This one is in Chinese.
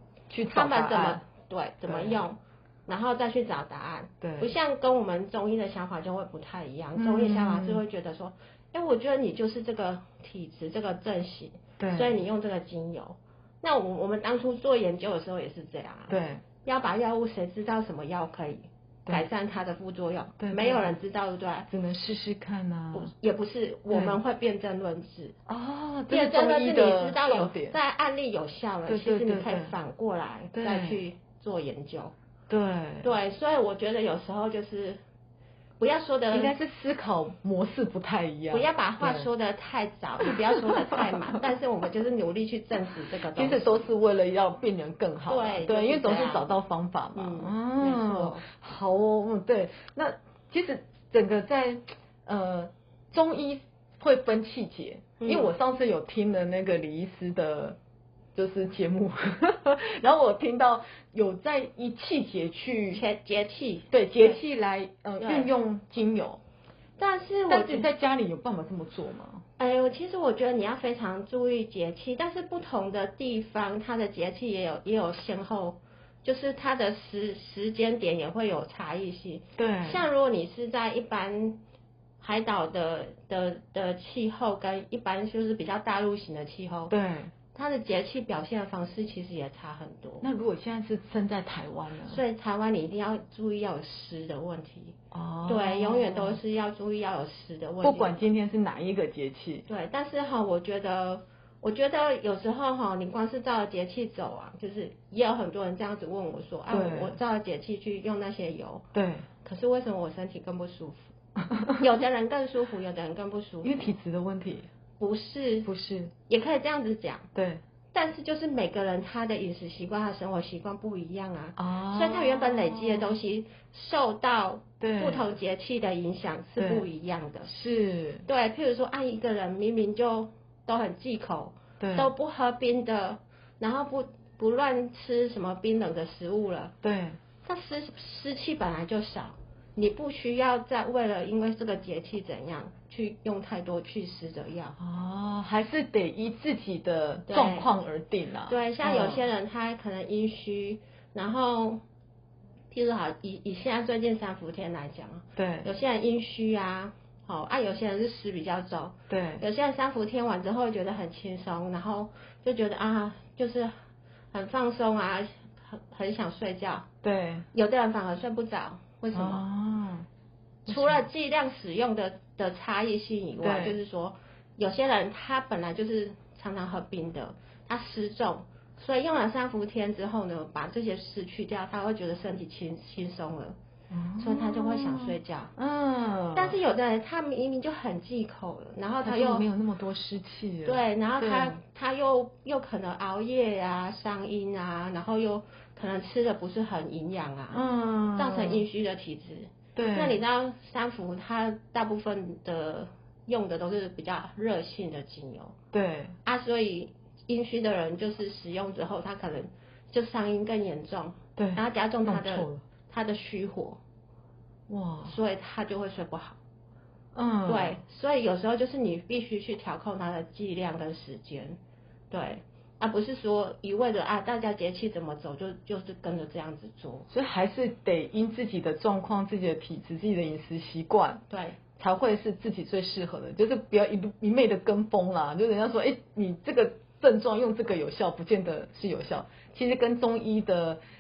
去他找们答怎么案对怎么对用。然后再去找答案，对不像跟我们中医的想法就会不太一样。中医的想法是嗯会觉得说，哎、我觉得你就是这个体质、这个症型，对所以你用这个精油。那我我们当初做研究的时候也是这样啊，对要把药物谁知道什么药可以对改善它的副作用？对啊对没有人知道，对不对？只能试试看啊不。也不是，我们会辩证论治。哦，这辩是证中论治医你的知道有重点。在案例有效了，对其实对你对可以对反过来对再去做研究。对，对，所以我觉得有时候就是不要说的应该是思考模式不太一样。不要把话对说的太 早，也不要说的太满，但是我们就是努力去证实这个东其西。实都是为了要病人更好啦，对对，因为就是这总样是找到方法嘛。嗯没错好哦，嗯，对。那其实整个在呃中医会分气节，嗯因为我上次有听了那个李医师的。就是节目， 然后我听到有在以气节去节节气，对节气来呃对运用精油，但是我但是觉你得，在家里有办法这么做吗？哎，我其实我觉得你要非常注意节气，但是不同的地方它的节气也有也有先后，就是它的时时间点也会有差异性。对像如果你是在一般海岛的的的气候跟一般就是比较大陆型的气候，对。它的节气表现的方式其实也差很多。那如果现在是身在台湾呢？所以台湾你一定要注意要有湿的问题，哦对，永远都是要注意要有湿的问题。不管今天是哪一个节气，对，但是哈，我觉得，我觉得有时候哈，你光是照着节气走啊，就是也有很多人这样子问我说，啊，对我照着节气去用那些油，对，可是为什么我身体更不舒 服？有的人更舒服，有的人更不舒服因，为体质的问题，不是，不是，也可以这样子讲，对，但是就是每个人他的饮食习惯、他的生活习惯不一样啊，哦所以他原本累积的东西受到对不同节气的影响是不一样的。是，对，譬如说，按一个人明明就都很忌口，对，都不喝冰的，然后不不乱吃什么冰冷的食物了，对，它湿湿气本来就少，你不需要再为了因为这个节气怎样去用太多祛湿的药。哦，还是得依自己的状况而定啊。对，像有些嗯人他可能阴虚，然后譬如好以以现在最近三伏天来讲啊，对有些人阴虚啊，好、啊有些人是湿比较重，对有些人三伏天完之后觉得很轻松，然后就觉得啊就是很放松啊，很很想睡觉，对，有的人反而睡不着，为什么？哦么？哦除了剂量使用的的差异性以外，对就是说有些人他本来就是常常喝冰的，他失重，所以用了三伏天之后呢，把这些湿去掉，他会觉得身体轻轻松了，哦所以他就会想睡觉。嗯，但是有的人他明明就很忌口了，然后它他就又没有那么多湿气啊了。对，然后他对他又又可能熬夜啊、伤阴啊，然后又可能吃的不是很营养啊，嗯，造成阴虚的体质。对，那你知道三伏它大部分的用的都是比较热性的精油对啊，所以阴虚的人就是使用之后，他可能就伤阴更严重，对，然后加重他弄错的了他的虚火，哇，所以他就会睡不好。嗯，对，所以有时候就是你必须去调控它的剂量跟时间，对，而、不是说一味的啊，大家节气怎么走就就是跟着这样子做，所以还是得因自己的状况、自己的体质、自己的饮食习惯，对才会是自己最适合的。就是不要一不一昧的跟风啦。就人家说，哎、你这个症状用这个有效，不见得是有效。其实跟中医的